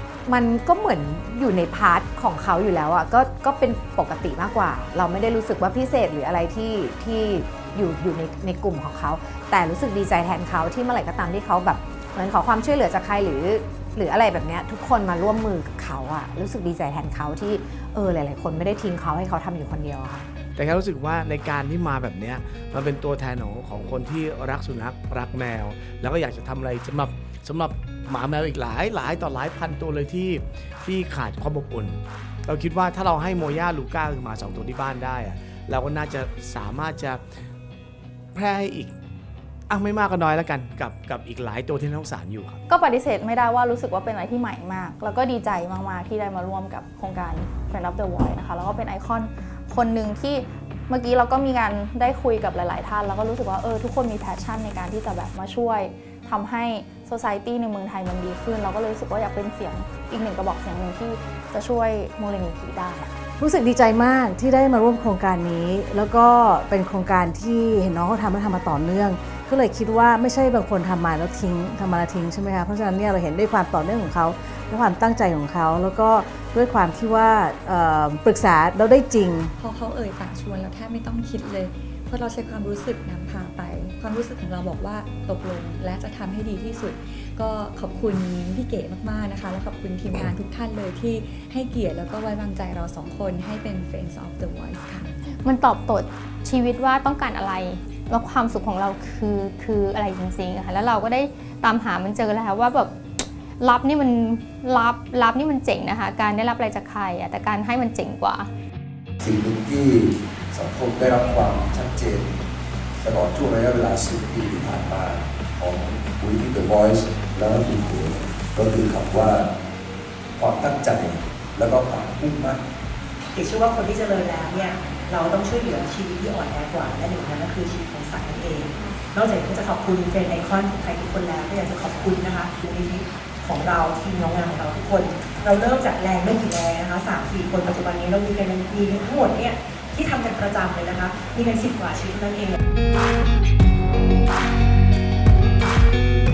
มันก็เหมือนอยู่ในพาร์ทของเขาอยู่แล้วอะก็ก็เป็นปกติมากกว่า เราไม่ได้รู้สึกว่าพิเศษหรืออะไรที่ที่อยู่อยู่ในในกลุ่มของเขา แต่รู้สึกดีใจแทนเขาที่เมื่อไหร่ก็ตามที่เขาแบบเหมือนขอความช่วยเหลือจากใครหรือ หรืออะไรแบบเนี้ยทุกคนมาร่วมมือกับเขาอะรู้สึกดีใจแทนเขาที่เออหลาย ๆ คนไม่ได้ทิ้งเขาให้เขาทำอยู่คนเดียวอะค่ะ แต่แค่รู้สึกว่าในการที่มาแบบนี้มันเป็นตัวแทนของของคนที่รักสุนัขรักแมว แล้วก็อยากจะทำอะไรสำหรับสำหรับหมาแมวอีกหลายหลายต่อหลายพันตัวเลยที่ที่ขาดความอบอุ่น เราคิดว่าถ้าเราให้โมย่าลูก้าคือหมาสองตัวที่บ้านได้อะเราก็น่าจะสามารถจะแพร่ให้อีกอะไม่มากก็น้อยแล้วกันกับกับอีกหลายตัวที่น่าสงสารอยู่ครับก็ปฏิเสธไม่ได้ว่ารู้สึกว่าเป็นอะไรที่ใหม่มาก แล้วก็ดีใจมาก ๆ ที่ได้มาร่วมกับโครงการ Friend of the Void นะคะแล้วก็เป็นไอคอน คนหนึ่งที่เมื่อกี้เราก็มีการได้คุยกับหลาย ๆ ท่าน แล้วก็รู้สึกว่าเออทุกคนมีแพชชั่นในการที่จะแบบมาช่วยทำให้ society ในเมืองไทยมันดีขึ้น เราก็เลยรู้สึกว่าอยากเป็นเสียงอีกหนึ่งกระบอกเสียงหนึ่งที่จะช่วยมูลนิธิได้รู้สึกดีใจมากที่ได้มาร่วมโครงการนี้ แล้วก็เป็นโครงการที่เห็นน้องเขาทำแล้วทำมาต่อเนื่อง ก็เลยคิดว่าไม่ใช่บางคนทำมาแล้วทิ้งทำมาแล้วทิ้งใช่ไหมคะเพราะฉะนั้นเนี่ยเราเห็นด้วยความต่อเนื่องของเขา ความตั้งใจของเขาแล้วก็ด้วยความที่ว่าเอ่อปรึกษาเราได้จริง พอเขาเอ่ยปากชวนเราแทบไม่ต้องคิดเลย เพราะเราใช้ความรู้สึกนำพาไป ความรู้สึกของเราบอกว่าตกลงและจะทำให้ดีที่สุด ก็ขอบคุณพี่เก๋มากๆนะคะ และขอบคุณทีมงานทุกท่านเลยที่ให้เกียรติแล้วก็ไว้วางใจเราสองคนให้เป็น Friends of the Voice ค่ะ มันตอบโจทย์ชีวิตว่าต้องการอะไรแล้วความสุขของเราคือคืออะไรจริงๆอะค่ะแล้วเราก็ได้ตามหามันเจอแล้วว่าแบบ รับนี่มันรับรับนี่มันเจ๋งนะคะ การได้รับอะไรจากใครอะแต่การให้มันเจ๋งกว่า สิ่งหนึ่งที่สังคมได้รับความชัดเจน ตลอดช่วงระยะเวลา10ปีที่ผ่านมาของบุรีเดอะวอยซ์แล้วก็คุณหัวก็คือคำว่าความตั้งใจแล้วก็ความมุ่งมั่นเก๋เชื่อว่าคนที่เจริญแล้วเนี่ยเราต้องช่วยเหลือชีวิตที่อ่อนแอกว่า และหนึ่งนั้นก็คือชีวิตของสัตว์นั่นเอง นอกจากนี้จะขอบคุณเป็นไอคอนของใครทุกคนแล้วก็อยากจะขอบคุณนะคะมูลนิธิ ของเราทีมน้องงานของเราทุกคน เราเริ่มจากแรงไม่กี่แรงนะคะสามสี่คนปัจจุบันนี้เรามีกันมีกันทั้งหมดเนี่ยที่ทำกันประจำเลยนะคะ มีกันสิบกว่าชีวิตนั่นเอง